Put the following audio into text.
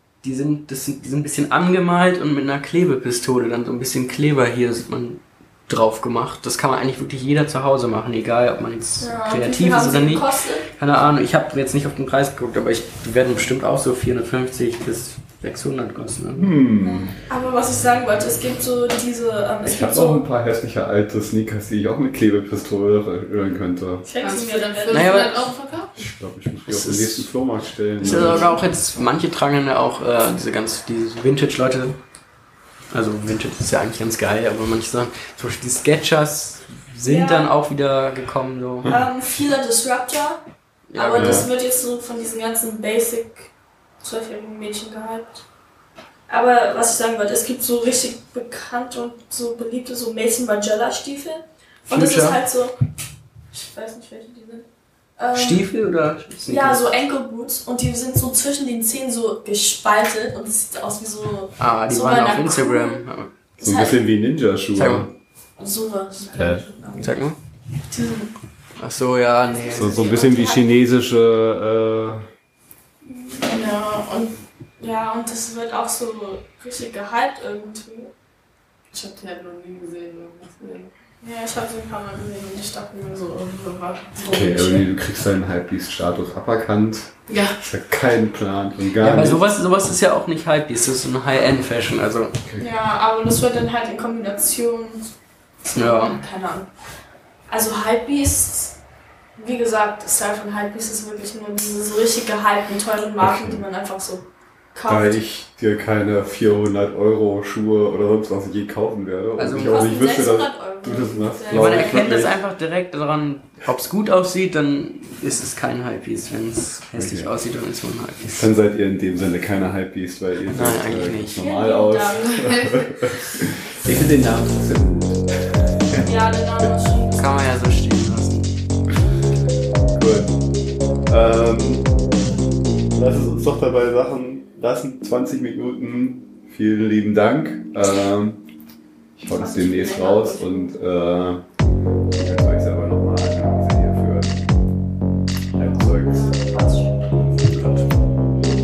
die sind, das sind, die sind ein bisschen angemalt und mit einer Klebepistole dann so ein bisschen Kleber hier sieht man drauf gemacht. Das kann man eigentlich wirklich jeder zu Hause machen, egal ob man jetzt kreativ ist oder nicht. Keine Ahnung, ich habe jetzt nicht auf den Preis geguckt, aber ich, die werden bestimmt auch so 450 bis 600 kosten. Ne? Hm. Aber was ich sagen wollte, es gibt so diese. Ähm, es Ich gibt habe auch ein so. paar hässliche alte Sneakers, die ich auch mit Klebepistole rühren könnte. Schenkst Kannst du du mir dann für- 500 Naja, aber- Euro verkaufen? Ich glaube, ich muss die Es auf den ist- nächsten Flohmarkt stellen. Ist genau- ja sogar auch jetzt, manche tragen ja auch äh, diese ganz, diese Vintage-Leute. Also Vintage ist ja eigentlich ganz geil, aber manche sagen, zum Beispiel die Sketchers sind Ja. dann auch wieder gekommen so. Ähm, viele Disruptor, Ja, aber genau. das wird jetzt so von diesen ganzen Basic zwölfjährigen Mädchen gehypt. Aber was ich sagen wollte, es gibt so richtig bekannte und so beliebte so Mason Margiela Stiefel. Und das ist Future. halt so. Ich weiß nicht, welche die sind. Ähm, Stiefel oder Sneakers? Ja, so Ankle Boots und die sind so zwischen den Zehen so gespaltet und es sieht aus wie so halt Ah, die so waren bei auf einer Instagram. So ein bisschen wie Zeig Ninja-Schuhe. mal. sowas. Hä? Sag mal. ne? Die sind- Ach so, ja, nee. So, so ein bisschen wie chinesische. äh, Genau, und ja, und das wird auch so richtig gehypt irgendwie. Ich habe die halt noch nie gesehen. noch nie gesehen. Ja, ich habe sie ein paar Mal gesehen und ich dachte mir so, oh, war. Okay, Emily, du kriegst deinen Halbbeast-Status aberkannt. Ja, Ist ja kein Plan und gar Ja, weil nichts. sowas, sowas ist ja auch nicht Hypebeast, das ist so eine High-End-Fashion. Also, Ja, aber das wird dann halt in Kombination. Ah. ja. Keine Ahnung. Also Hypebeast, wie gesagt, das Teil von Hypebeast ist wirklich nur diese so richtig gehypten, teuren Marken, Okay. die man einfach so Da kauft. ich dir keine 400 Euro Schuhe oder sonst was je kaufen werde. Und Also ich auch Kosten nicht wüsste, dass 600 Euro. du das machst. Ja, glaub Man ich erkennt wirklich. das einfach direkt daran, ob es gut aussieht, dann ist es kein Hypebeast. Wenn es hässlich Okay. aussieht, dann ist es nur ein Hypebeast. Dann seid ihr in dem Sinne keine Hypebeast, weil ihr Nein, seht eigentlich äh, nicht. normal aus. Ich finde den Namen trotzdem. Ja, der Name ist schon. Kann man ja so stehen lassen. Gut. Ähm, lass es uns doch dabei Sachen lassen. 20 Minuten. Vielen lieben Dank. Ähm, ich hau das demnächst raus und äh, ich zeig's aber noch.